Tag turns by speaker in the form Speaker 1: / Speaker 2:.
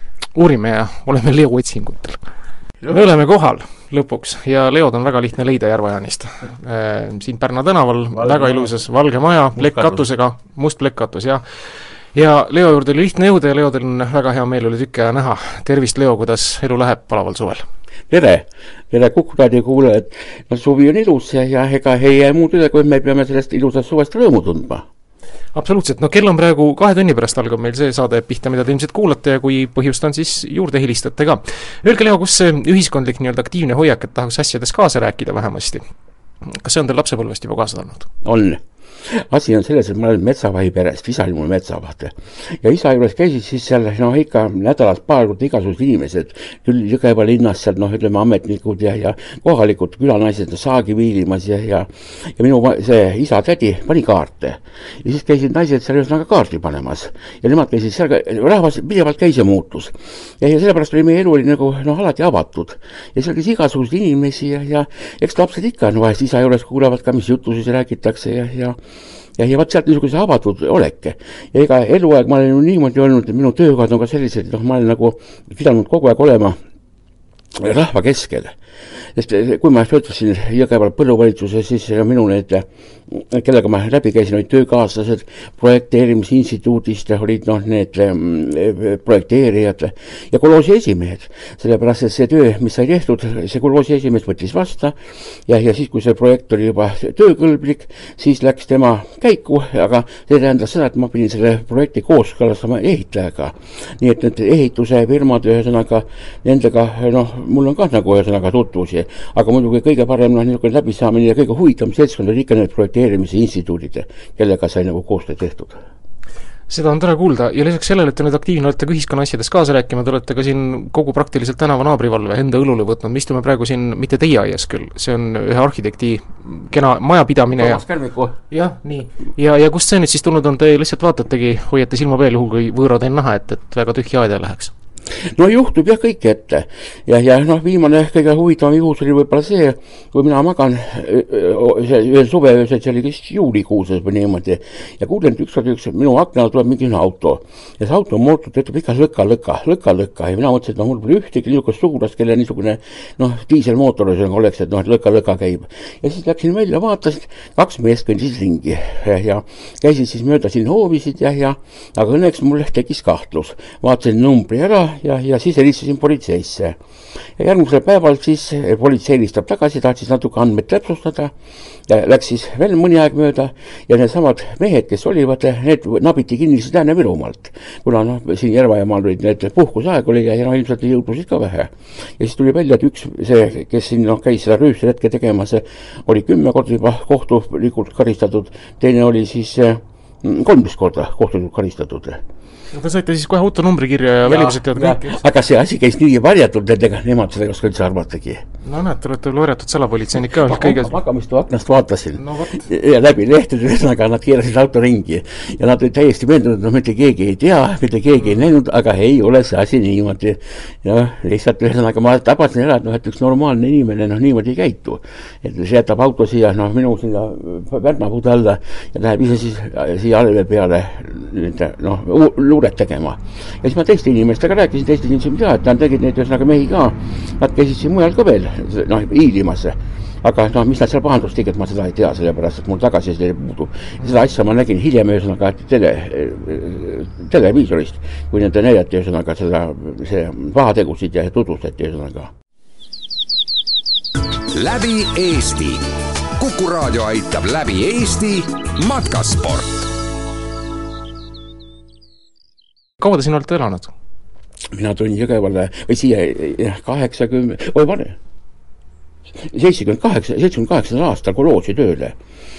Speaker 1: uurime ja oleme Leo otsingutel. Me oleme kohal lõpuks ja Leod on väga lihtne leida Järva-Jaanist. Äh, siin Pärna tänaval, väga ilusas valge maja, plekkkatusega, must plekkkatus, jah. ja Leo juurde oli lihtne jõuda ja Leodel on väga hea meel oli tükk aja näha. tervist, Leo, kuidas elu läheb palaval suvel?
Speaker 2: tere, tere Kuku raadio kuulajad. no suvi on ilus ja, ja ega ei jää muud üle, kui me peame sellest ilusast suvest rõõmu tundma
Speaker 1: absoluutselt, no kell on praegu kahe tunni pärast algab meil see saade pihta, mida te ilmselt kuulate ja kui põhjust on, siis juurde helistate ka. Öelge, Leo, kus see ühiskondlik nii-öelda aktiivne hoiak, et tahaks asjades kaasa rääkida vähemasti, kas see on teil lapsepõlvest juba kaasa tulnud?
Speaker 2: on asi on selles, et ma olen metsavahi perest, isa oli mul metsavaht. ja isa juures käisid siis seal noh, ikka nädalas paar korda igasugused inimesed, küll Jõgeva linnast sealt noh, ütleme ametnikud ja, ja kohalikud külanaised saagi viilimas ja, ja ja minu see isa-tädi pani kaarte. ja siis käisid naised seal ühesõnaga kaarti panemas ja nemad käisid seal, rahvas pidevalt käis ja muutus. ja, ja sellepärast oli meie elu oli nagu noh, alati avatud ja seal käis igasuguseid inimesi ja, ja eks lapsed ikka on vahest isa juures kuulevad ka, mis juttu siis räägitakse ja, ja ja, ja vot sealt niisuguse avatud olek. ja ega eluaeg ma olen ju niimoodi olnud, minu töökohad on ka sellised, noh, ma olen nagu pidanud kogu aeg olema rahva keskel sest eh, kui ma töötasin Jõgeval põlluvalitsuses, siis minu need, kellega ma läbi käisin, olid töökaaslased projekteerimisinstituudist, olid noh, need projekteerijad ja kolhoosi esimehed. sellepärast, et see töö, mis sai tehtud, see kolhoosi esimees võttis vastu ja, ja siis, kui see projekt oli juba töökõlblik, siis läks tema käiku, aga see tähendas seda, et ma pidin selle projekti kooskõlastama ehitajaga. nii et need ehituse firmad, ühesõnaga nendega, noh, mul on ka nagu ühesõnaga tutvusi aga muidugi kõige parem noh, niisugune läbisaamine ja kõige huvitavam seltskond oli ikka need projekteerimise instituudid, kellega sai nagu koostöö tehtud
Speaker 1: seda on tore kuulda ja lisaks sellele, et te nüüd aktiivne olete ka ühiskonna asjades kaasa rääkima, te olete ka siin kogu praktiliselt tänava naabrivalve enda õlule võtnud, me istume praegu siin mitte teie aias küll, see on ühe arhitekti kena majapidamine
Speaker 2: Toomas Kärmiku.
Speaker 1: jah, nii. ja, ja kust see nüüd siis tulnud on, te lihtsalt vaatategi, hoiate silma peal, juhul kui võõrad on näha, et, et väga tühja aed ei läheks?
Speaker 2: No juhtub jah kõike ette. ja, ja noh, viimane kõige huvitavam juhus oli võib-olla see, kui mina magan ühel suveöösel, see oli vist juulikuuses või niimoodi, ja kuulen, et ükskord üks minu akna tuleb mingi auto. ja see automootor töötab ikka lõka-lõka, lõka-lõka ja mina mõtlesin, et no mul pole ühtegi niisugust sugulast, kelle niisugune noh, diiselmootor oleks, et noh, et lõka-lõka käib. ja siis läksin välja, vaatasin, kaks meest kõndisid ringi ja, ja käisid siis mööda siin hoovisid ja, ja aga õnneks mul tekkis kahtlus. vaatasin numbri ära ja, ja siis helistasin politseisse. ja järgmisel päeval siis politsei helistab tagasi, tahtis natuke andmeid täpsustada läks siis veel mõni aeg mööda ja needsamad mehed, kes olivad, need nabiti kinni siis Lääne-Virumaalt. kuna noh, siin Järva-Jamaal olid need puhkuseaeg oli ja, no ilmselt jõudlusid ka vähe. ja siis tuli välja, et üks see, kes siin noh, käis seda rüüstelhetke tegemas, oli kümme korda juba kohtulikult karistatud, teine oli siis kolmteist korda kohtulikult karistatud
Speaker 1: te saite siis kohe autonumbri kirja ja, välimused teavad kõike.
Speaker 2: aga see asi käis nii varjatult, et ega nemad seda ei oska üldse arvatagi.
Speaker 1: no näed, te olete varjatud salapolitseinik ka
Speaker 2: kõige magamistoa aknast vaatasin no, ja läbi lehtede, ühesõnaga nad keerasid auto ringi ja nad olid täiesti veendunud, no mitte keegi ei tea, mitte keegi ei näinud, aga ei ole see asi niimoodi. jah, lihtsalt ühesõnaga ma tabasin ära, et noh, et üks normaalne inimene noh, niimoodi ei käitu. et see jätab auto siia, noh, minu sinna pärnapuude alla ja läheb ise siis siia allve peale noh, luuret tegema. ja siis ma teiste inimestega rääkisin, teised inimesed teavad, et nad tegid neid ühesõnaga mehi ka. Nad käisid siin mujal ka veel, noh, hiilimas aga noh, mis nad seal pahandust tegid, ma seda ei tea, sellepärast et mul tagasiside puudub. seda asja ma nägin hiljem ühesõnaga tele, televiisorist, kui nende näidati ühesõnaga seda, see pahategusid ja tutvustati ühesõnaga.
Speaker 3: läbi Eesti. kuku raadio aitab läbi Eesti matkasport
Speaker 1: kaua te siin olete elanud?
Speaker 2: mina tulin Jõgevale või siia jah, kaheksakümmend, oi vanem, seitsekümmend kaheksa, seitsmekümne kaheksandal aastal kolhoosi tööle